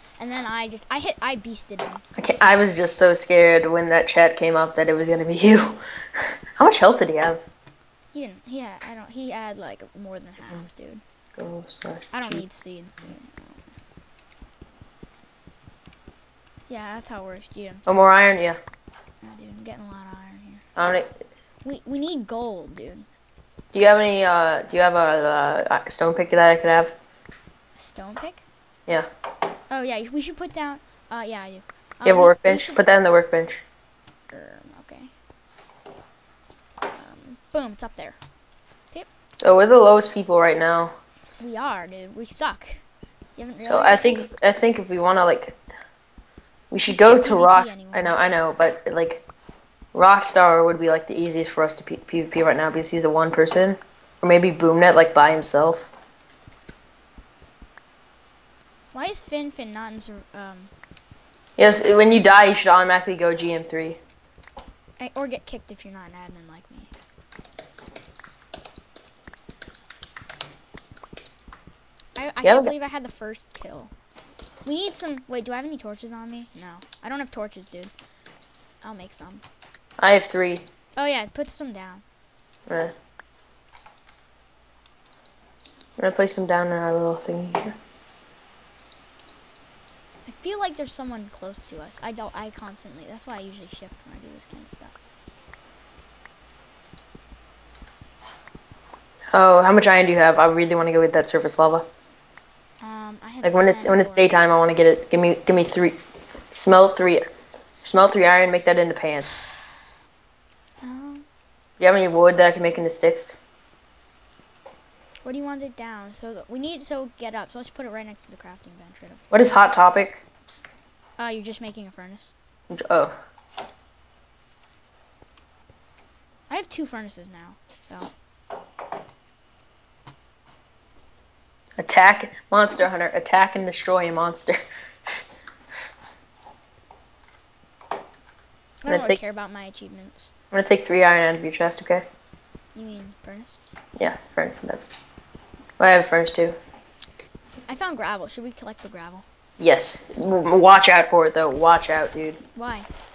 and then I just I hit I beasted him. I, can't, I was just so scared when that chat came up that it was gonna be you. How much health did he have? He didn't. Yeah, I don't. He had like more than half, dude. Go slash I don't need seeds. Yeah, that's how it works, dude. Oh, more iron. Yeah. Yeah, dude, I'm getting a lot of iron here. I don't. We we need gold, dude. Do you have any? Uh, do you have a uh, stone pick that I could have? A stone pick? Yeah. Oh yeah, we should put down. Uh, yeah, I do. Uh, You have a we- we workbench. should- Put that in the workbench. Um, okay. Um, boom, it's up there. So we're the lowest people right now. We are, dude. We suck. You haven't realized So I think I think if we want to like, we should go to anymore. I know, I know, but like, Rockstar would be like the easiest for us to PvP right now because he's a one person, or maybe Boomnet like by himself. Why is Finn Finn not in um Yes, when you die, you should automatically go GM3. Or get kicked if you're not an admin like me? I, I Yeah, can't believe I had the first kill. We need some. Wait, do I have any torches on me? No, I don't have torches, dude. I'll make some. I have three. Oh yeah, put some down. Uh, I'm gonna place them down in our little thingy here. I feel like there's someone close to us. I don't. I constantly. That's why I usually shift when I do this kind of stuff. Oh, how much iron do you have? I really want to go get that surface lava. Like when it's when it's daytime, I want to get it. Give me give me three. Smell three. Smelt three iron. Make that into pants. Um, Do you have any wood that I can make into sticks? What do you want it down? So we need so get up. So let's put it right next to the crafting bench. Right. What is hot topic? Uh, you're just making a furnace. Oh, I have two furnaces now. So attack monster hunter. Attack and destroy a monster. I don't really care about my achievements. I'm gonna take three iron out of your chest. Okay? You mean furnace? Yeah, furnace. and that. Well, I have a furnace too. I found gravel. Should we collect the gravel? Yes. Watch out for it though. Watch out, dude. Why?